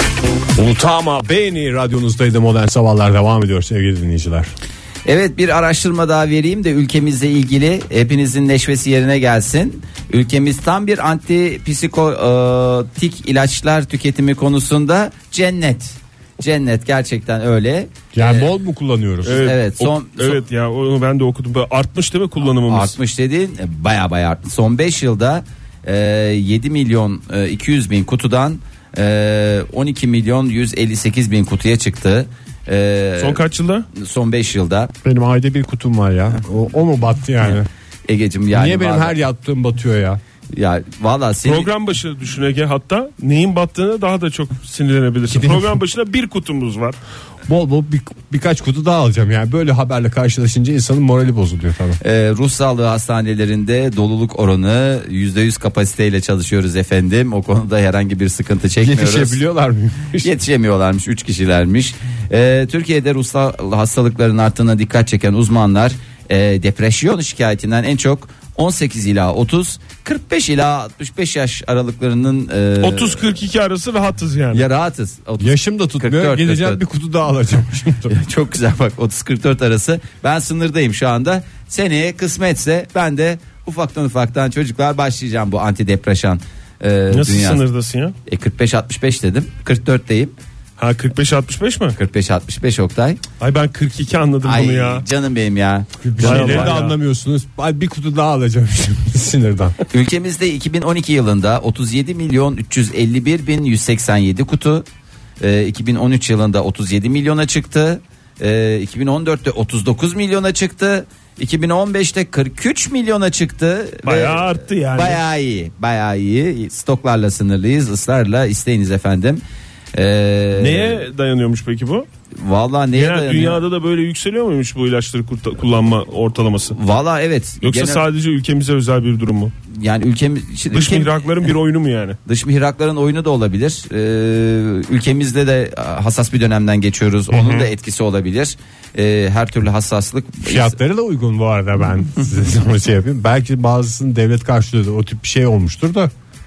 Unutama beğeni radyonuzdaydı modern sabahlar devam ediyor sevgili dinleyiciler. Evet bir araştırma daha vereyim de ülkemizle ilgili hepinizin neşvesi yerine gelsin. Ülkemiz tam bir antipsikotik ilaçlar tüketimi konusunda cennet. Cennet gerçekten öyle. Yani bol mu kullanıyoruz? Evet, o- son- evet ya onu ben de okudum. Böyle Artmış değil mi kullanımımız? 60 dediğin e, baya baya arttı. Son 5 yılda e, 7 milyon e, 200 bin kutudan e, 12 milyon 158 bin kutuya çıktı. E, Son kaç yılda? son 5 yılda Benim ayda bir kutum var ya. O, o mu battı yani? Egecim yani Niye benim vallahi- her yattığım batıyor ya? ya vallahi seni Program başı düşün Ege hatta neyin battığını daha da çok sinirlenebilirsin. Program başına bir kutumuz var. Bol bol bir, birkaç kutu daha alacağım yani. Böyle haberle karşılaşınca insanın morali bozuluyor tabii. Ee, ruh sağlığı hastanelerinde doluluk oranı %100 kapasiteyle çalışıyoruz efendim. O konuda herhangi bir sıkıntı çekmiyoruz. Yetişebiliyorlar mı? Yetişemiyorlarmış 3 kişilermiş. Ee, Türkiye'de ruh sağlığı hastalıkların arttığına dikkat çeken uzmanlar e, depresyon şikayetinden en çok 18 ila 30, 45 ila 65 yaş aralıklarının e, 30-42 arası rahatız yani. ya rahatız. 30 Yaşım da tutmuyor. 44, Gideceğim 44. bir kutu daha alacağım şimdi. Çok güzel bak 30-44 arası ben sınırdayım şu anda. Seneye kısmetse ben de ufaktan ufaktan çocuklar başlayacağım bu antidepresan e, Nasıl dünyası. sınırdasın ya? E, 45-65 dedim 44'teyim Ha 45-65 mi? 45-65 Oktay. Ay ben 42 anladım bunu ya. Ay canım benim ya. Bir Vay şeyleri vay de ya. anlamıyorsunuz. Ay, Bir kutu daha alacağım şimdi sinirden. Ülkemizde 2012 yılında 37 milyon 351 bin 187 kutu. e, 2013 yılında 37 milyona çıktı. E, 2014'te 39 milyona çıktı. 2015'te 43 milyona çıktı. ve Bayağı arttı yani. Bayağı iyi. Bayağı iyi. Stoklarla sınırlıyız. ısrarla isteyiniz efendim. E, Neye dayanıyormuş peki bu? Vallahi neye Genel dayanıyor? dünyada da böyle yükseliyor muymuş bu ilaçları kurta- kullanma ortalaması? Vallahi evet. Yoksa Genel- sadece ülkemize özel bir durum mu? yani ülkemiz şimdi Dış ülkem- mihrakların bir oyunu mu yani? Dış mihrakların oyunu da olabilir. Ee, ülkemizde de hassas bir dönemden geçiyoruz. Onun da etkisi olabilir. Ee, her türlü hassaslık. Fiyatları da uygun bu arada ben size onu şey yapayım. Belki bazısını devlet karşılıyordu. O tip bir şey olmuştur da.